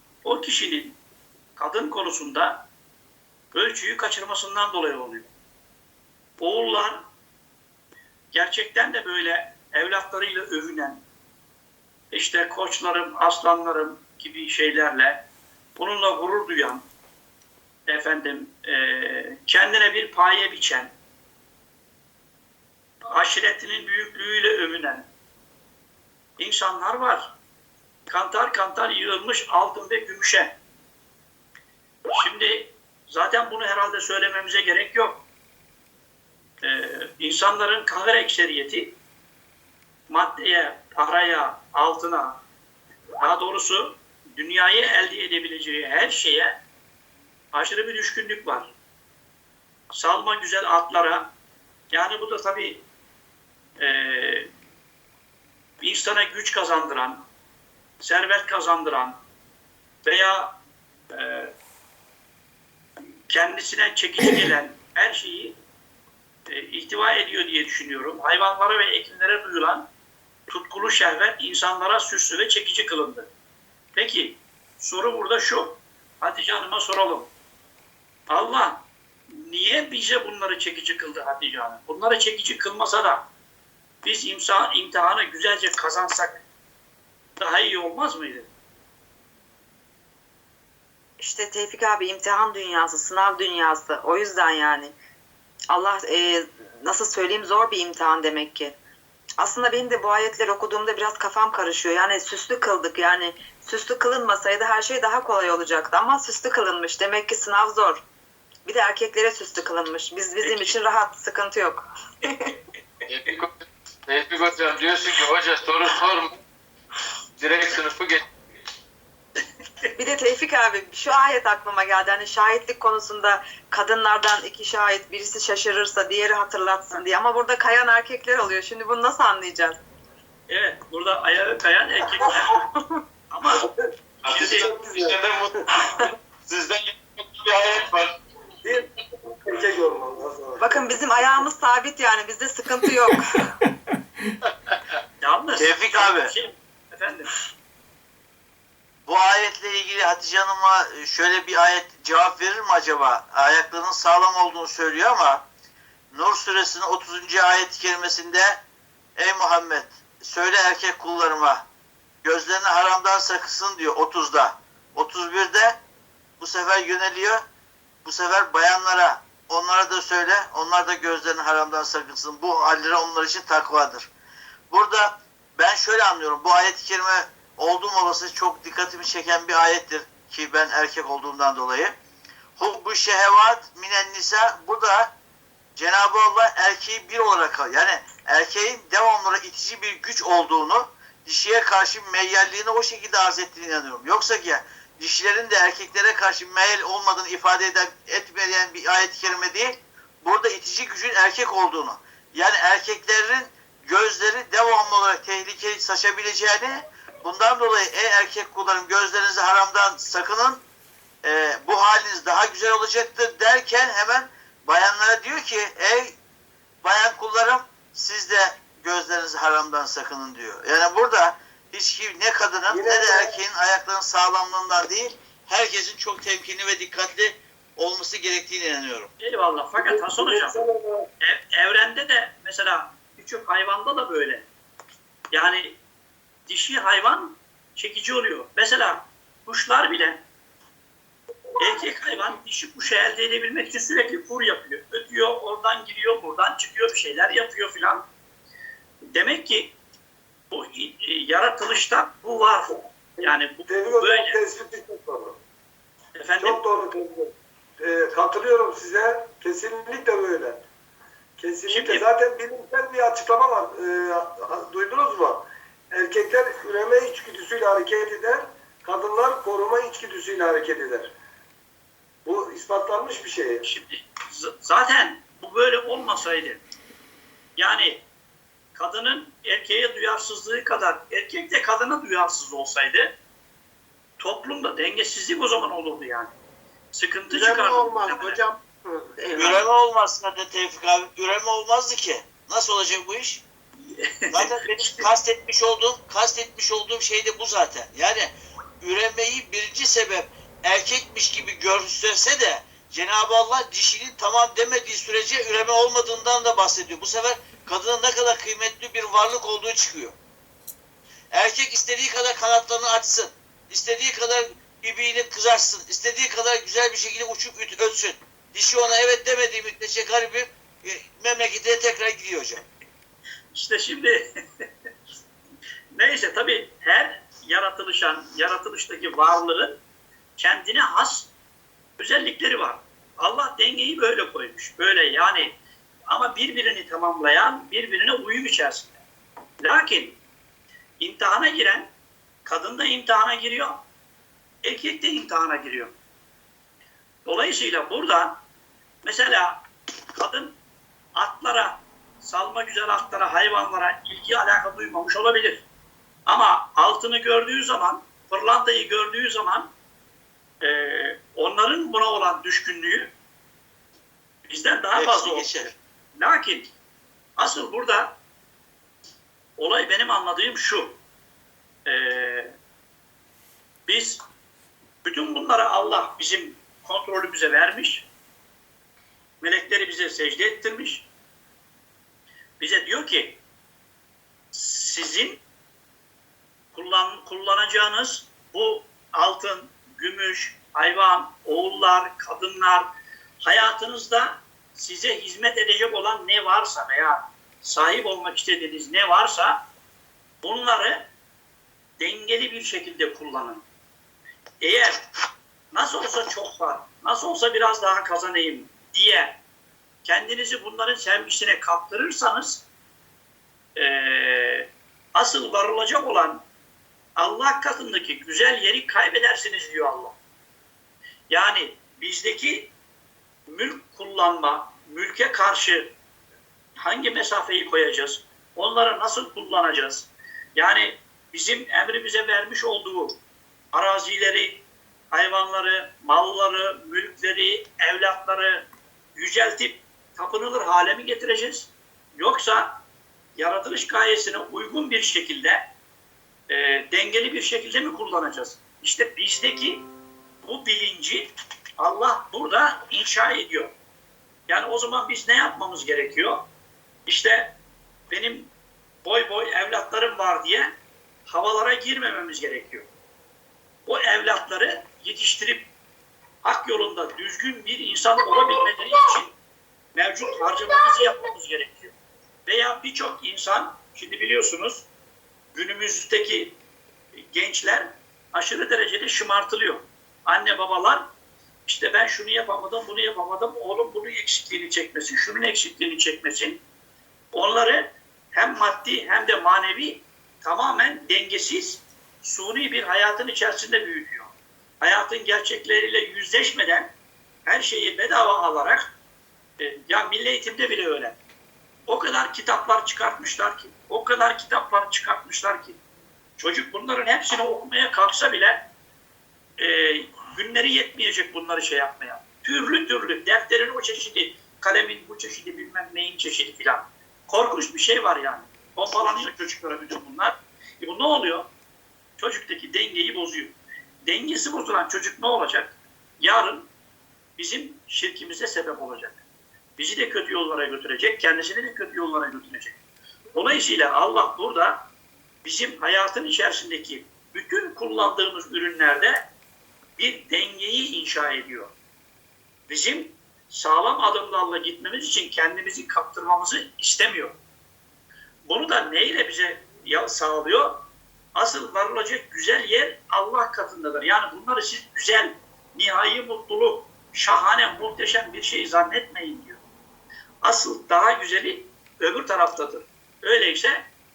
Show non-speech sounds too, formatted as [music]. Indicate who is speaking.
Speaker 1: O kişinin kadın konusunda ölçüyü kaçırmasından dolayı oluyor. Oğullar gerçekten de böyle evlatlarıyla övünen, işte koçlarım, aslanlarım gibi şeylerle bununla gurur duyan, efendim eee, kendine bir paye biçen, aşiretinin büyüklüğüyle övünen insanlar var. Kantar kantar yığılmış altın ve gümüşe. Şimdi zaten bunu herhalde söylememize gerek yok. Ee, insanların kahır ekseriyeti maddeye, paraya, altına, daha doğrusu dünyayı elde edebileceği her şeye aşırı bir düşkünlük var. Salma güzel atlara, yani bu da tabii bir insana güç kazandıran, servet kazandıran veya e, kendisine çekici gelen her şeyi e, ihtiva ediyor diye düşünüyorum. Hayvanlara ve ekinlere duyulan tutkulu şehvet insanlara süslü ve çekici kılındı. Peki soru burada şu. Hatice Hanım'a soralım. Allah niye bize bunları çekici kıldı Hatice Hanım? Bunları çekici kılmasa da biz imsa, imtihanı güzelce kazansak daha iyi olmaz mıydı?
Speaker 2: İşte Tevfik abi imtihan dünyası, sınav dünyası. O yüzden yani. Allah e, nasıl söyleyeyim zor bir imtihan demek ki. Aslında benim de bu ayetleri okuduğumda biraz kafam karışıyor. Yani süslü kıldık yani süslü kılınmasaydı her şey daha kolay olacaktı ama süslü kılınmış. Demek ki sınav zor. Bir de erkeklere süslü kılınmış. Biz bizim
Speaker 1: Peki.
Speaker 2: için rahat, sıkıntı yok. [laughs]
Speaker 3: Tevfik Hocam, diyorsun ki hoca soru sorma. Direkt sınıfı geç.
Speaker 2: Bir de Tevfik abi şu ayet aklıma geldi. Hani şahitlik konusunda kadınlardan iki şahit birisi şaşırırsa diğeri hatırlatsın diye. Ama burada kayan erkekler oluyor. Şimdi bunu nasıl anlayacağız?
Speaker 1: Evet, burada ayağı kayan erkekler. [laughs] Ama
Speaker 3: Sizden, sizden de mutlu. Sizden mutlu bir hayat var.
Speaker 4: Lazım.
Speaker 2: Bakın bizim ayağımız sabit yani bizde sıkıntı yok. [laughs]
Speaker 1: yalnız...
Speaker 5: Tevfik abi.
Speaker 1: Şey,
Speaker 5: Bu ayetle ilgili Hatice Hanım'a şöyle bir ayet cevap verir mi acaba? Ayaklarının sağlam olduğunu söylüyor ama Nur suresinin 30. ayet-i kerimesinde Ey Muhammed söyle erkek kullarıma gözlerini haramdan sakısın diyor 30'da. 31'de bu sefer yöneliyor. Bu sefer bayanlara onlara da söyle onlar da gözlerini haramdan sakınsın. Bu halleri onlar için takvadır. Burada ben şöyle anlıyorum. Bu ayet-i kerime olduğum olası çok dikkatimi çeken bir ayettir ki ben erkek olduğumdan dolayı. Hubbu şehevat minen nisa burada Cenab-ı Allah erkeği bir olarak yani erkeğin devamlı itici bir güç olduğunu dişiye karşı meyyalliğini o şekilde arz ettiğine inanıyorum. Yoksa ki dişilerin de erkeklere karşı meyil olmadığını ifade eden, etmeyen bir ayet-i kerime değil. Burada itici gücün erkek olduğunu yani erkeklerin gözleri devamlı olarak tehlikeli saçabileceğini bundan dolayı ey erkek kullarım gözlerinizi haramdan sakının e, bu haliniz daha güzel olacaktır derken hemen bayanlara diyor ki ey bayan kullarım siz de gözlerinizi haramdan sakının diyor. Yani burada hiç kim ne kadının
Speaker 4: Yine
Speaker 5: ne de
Speaker 4: de-
Speaker 5: erkeğin ayaklarının sağlamlığından değil herkesin çok temkinli ve dikkatli olması gerektiğine inanıyorum.
Speaker 1: eyvallah. Fakat Hasan Hocam, ev- evrende de mesela birçok hayvanda da böyle. Yani dişi hayvan çekici oluyor. Mesela kuşlar bile erkek hayvan dişi kuşu elde edebilmek için sürekli kur yapıyor. Ötüyor, oradan giriyor, buradan çıkıyor, bir şeyler yapıyor filan. Demek ki bu e, yaratılışta bu var. Yani bu,
Speaker 4: Hocam
Speaker 1: böyle. Efendim?
Speaker 4: Çok doğru tespit. Ee, katılıyorum size. Kesinlikle böyle. Kesinlikle.
Speaker 1: Şimdi-
Speaker 4: Zaten bilimsel bir açıklama var. Ha- duydunuz mu? Erkekler üreme içgüdüsüyle hareket eder. Kadınlar koruma içgüdüsüyle hareket eder. Bu ispatlanmış bir şey.
Speaker 1: Şimdi zaten bu böyle olmasaydı yani kadının erkeğe duyarsızlığı kadar erkek de kadına duyarsız olsaydı toplumda dengesizlik o zaman olurdu yani. Sıkıntı
Speaker 6: Üreme
Speaker 1: çıkardı.
Speaker 6: olmaz
Speaker 1: muhtemelen.
Speaker 6: hocam.
Speaker 5: Üreme olmazsa da Tevfik abi üreme olmazdı ki. Nasıl olacak bu iş? [laughs] Zaten benim kastetmiş olduğum, kastetmiş olduğum şey de bu zaten. Yani üremeyi birinci sebep erkekmiş gibi gösterse de Cenab-ı Allah dişinin tamam demediği sürece üreme olmadığından da bahsediyor. Bu sefer kadının ne kadar kıymetli bir varlık olduğu çıkıyor. Erkek istediği kadar kanatlarını açsın. istediği kadar ibiğini kızarsın. istediği kadar güzel bir şekilde uçup ötsün. Dişi ona evet demediği müddetçe garibim e, memlekete tekrar gidiyor hocam.
Speaker 1: İşte şimdi [laughs] neyse tabii her yaratılışan, yaratılıştaki varlığın kendine has özellikleri var. Allah dengeyi böyle koymuş. Böyle yani ama birbirini tamamlayan, birbirine uyum içerisinde. Lakin imtihana giren kadın da imtihana giriyor, erkek de imtihana giriyor. Dolayısıyla burada mesela kadın atlara, salma güzel atlara, hayvanlara ilgi alaka duymamış olabilir. Ama altını gördüğü zaman, pırlantayı gördüğü zaman eee, onların buna olan düşkünlüğü bizden daha fazla
Speaker 5: Hepsi
Speaker 1: olur.
Speaker 5: geçer.
Speaker 1: Lakin asıl burada olay benim anladığım şu. Ee, biz bütün bunları Allah bizim kontrolümüze vermiş. Melekleri bize secde ettirmiş. Bize diyor ki sizin kullan, kullanacağınız bu altın, gümüş, hayvan, oğullar, kadınlar hayatınızda size hizmet edecek olan ne varsa veya sahip olmak istediğiniz ne varsa bunları dengeli bir şekilde kullanın. Eğer nasıl olsa çok var, nasıl olsa biraz daha kazanayım diye kendinizi bunların sevgisine kaptırırsanız eee, asıl varılacak olan Allah katındaki güzel yeri kaybedersiniz diyor Allah. Yani bizdeki mülk kullanma, mülke karşı hangi mesafeyi koyacağız? Onları nasıl kullanacağız? Yani bizim emrimize vermiş olduğu arazileri, hayvanları, malları, mülkleri, evlatları yüceltip tapınılır hale mi getireceğiz? Yoksa yaratılış gayesine uygun bir şekilde e, dengeli bir şekilde mi kullanacağız? İşte bizdeki bu bilinci Allah burada inşa ediyor. Yani o zaman biz ne yapmamız gerekiyor? İşte benim boy boy evlatlarım var diye havalara girmememiz gerekiyor. O evlatları yetiştirip hak yolunda düzgün bir insan olabilmeleri için mevcut harcamamızı yapmamız gerekiyor. Veya birçok insan, şimdi biliyorsunuz günümüzdeki gençler aşırı derecede şımartılıyor. Anne babalar işte ben şunu yapamadım, bunu yapamadım, oğlum bunun eksikliğini çekmesin, şunun eksikliğini çekmesin. Onları hem maddi hem de manevi tamamen dengesiz, suni bir hayatın içerisinde büyütüyor. Hayatın gerçekleriyle yüzleşmeden her şeyi bedava alarak, ya milli eğitimde bile öyle. O kadar kitaplar çıkartmışlar ki, o kadar kitaplar çıkartmışlar ki, çocuk bunların hepsini okumaya kalksa bile e, günleri yetmeyecek bunları şey yapmaya. Türlü türlü defterin o çeşidi, kalemin bu çeşidi, bilmem neyin çeşidi filan. Korkunç bir şey var yani. Pompalanıyor çocuklara bütün bunlar. E bu ne oluyor? Çocuktaki dengeyi bozuyor. Dengesi bozulan çocuk ne olacak? Yarın bizim şirkimize sebep olacak. Bizi de kötü yollara götürecek, kendisini de kötü yollara götürecek. Dolayısıyla Allah burada bizim hayatın içerisindeki bütün kullandığımız ürünlerde bir dengeyi inşa ediyor. Bizim sağlam adımlarla gitmemiz için kendimizi kaptırmamızı istemiyor. Bunu da neyle bize sağlıyor? Asıl varılacak güzel yer Allah katındadır. Yani bunları siz güzel, nihai mutluluk, şahane, muhteşem bir şey zannetmeyin diyor. Asıl daha güzeli öbür taraftadır. Öyleyse